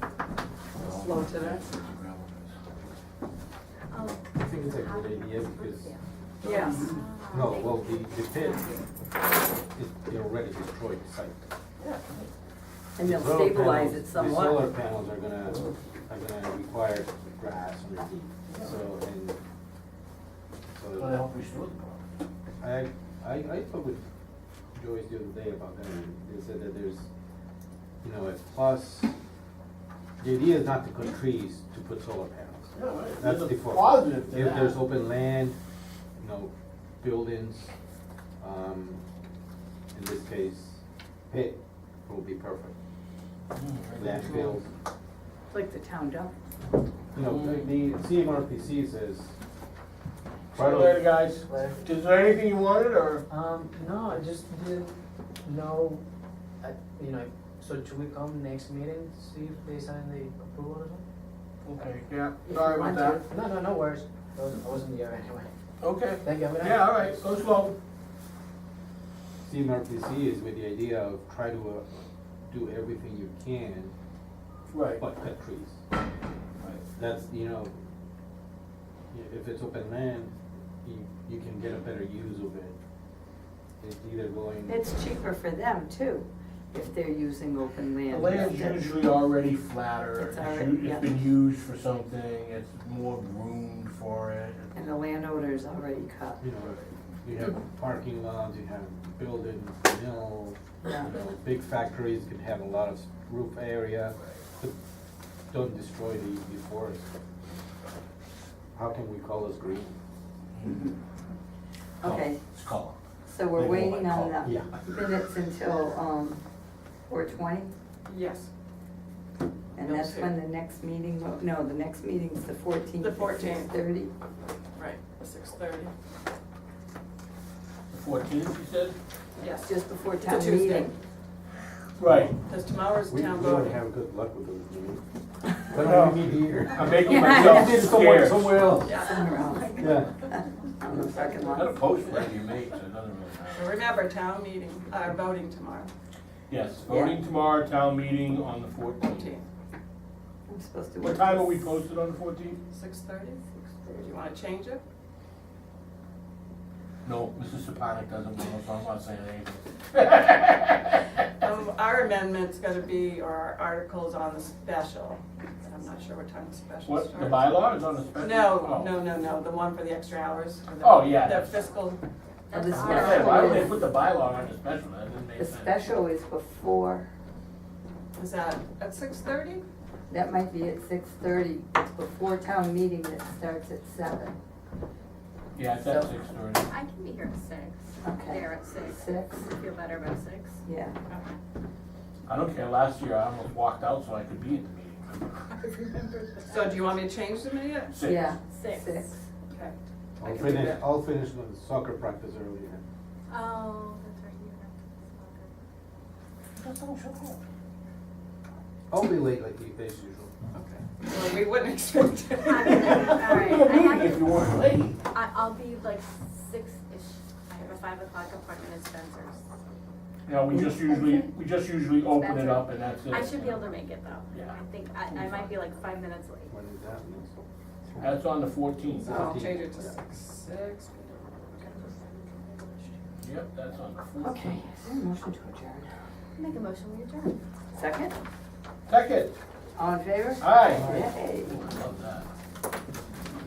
to that? I think it's a good idea because, Yes. no, well, the, the pit is they already destroyed the site. And they'll The solar stabilize panels- it The solar somewhat. panels are gonna, are gonna require grass underneath, so, and, Well, I so, hope we should. I, I, I spoke with Joyce the other day about that, and they said that there's, you know, a plus, the idea is not to cut trees to put solar panels. Yeah, right. That's There's a the focus. Positive to If there's that. open land, you know, buildings, um, in this case, pit will be perfect. Hmm, Landfills, Like the town dump. you know, the hmm. the CMRPC says. See you later, guys. Is there anything you wanted, or? Um, no, I just didn't know, I, you know, so should we come next meeting, to see if they sign the approval or something? Okay, yeah, If you sorry about want that. No, no, no worries, I wasn't, I wasn't there anyway, Okay, thank you, have a nice- yeah, all right, go slow. CMRPC is with the idea of try to uh, do everything you can, Right. but cut trees. That's, you know, i- if it's open land, you, you can get a better use of it. It's either going. It's cheaper for them too, if they're using open The land. land's usually already flatter. It's It's already- u- yeah. It's been used for something, it's more groomed for it. And the landowner's already cut. you know, you have parking lots, you have buildings, mill, you Yeah. know, big factories can have a lot of roof area, but don't destroy the, the forest. How can we call this green? Okay, It's called. so we're Oh. They won't waiting like on call- the minutes until, um, four twenty? Yes, And No, that's sir. when the next meeting, will- no, the next meeting's the fourteenth. The 14th. Six thirty. right, six thirty, Fourteenth, you said? yes, Just before It's a town Tuesday. meeting. Right. because tomorrow's We we town don't voting. have good luck with those green. Why don't we meet here? I'm making Yeah. myself It's somewhere, scarce. somewhere else, Yeah. Somewhere else. yeah. On the parking lot. Gotta post whatever you make, so it doesn't really matter. And remember, town meeting, uh, voting tomorrow, Yes, voting tomorrow, town meeting on the fourteenth. fourteen, I'm supposed to. What time are we posted on the fourteenth? six thirty? Do you wanna change it? No, Mrs. Saponic doesn't want, so I'm not saying anything. Um, our amendment's gonna be, or our article's on the special, I'm not sure what time the special starts. What, the bylaw is on the special? No, Oh. no, no, no, the one for the extra hours. for the- Oh, yeah, The that's- fiscal, Oh, The I said, why would they special put is, the bylaw on the special, that didn't make the sense. special is before, is that at six thirty? that might be at six thirty, it's before town meeting that starts at seven. Yeah, it's at six thirty. I can be here at six. Okay. There at six. Six, Does it feel better about six? yeah. I don't care, last year I almost walked out so I could be at the meeting. I remembered that. So do you want me to change the minute? Six. Yeah, Six. six. Okay. I I'll can do finish, that. I'll finish with soccer practice early then. Oh, that's right, you have I'll be late like you, as usual. Okay. Well, we wouldn't expect it. I mean, uh, all right, I have If you weren't late. to- I, I'll be like six-ish. I have a five o'clock appointment at Spencer's. No, we just usually, we just usually open it up and that's it. I should be able to make it though. Yeah. I think, I, I might be like five minutes late. When is that next? That's on the fourteenth. So I'll change it to six, six. Yep, that's on the fourteenth. Okay, is there a motion to adjourn? Make a motion, we adjourn. Second, Second, all in favor? aye. Yay. Love that.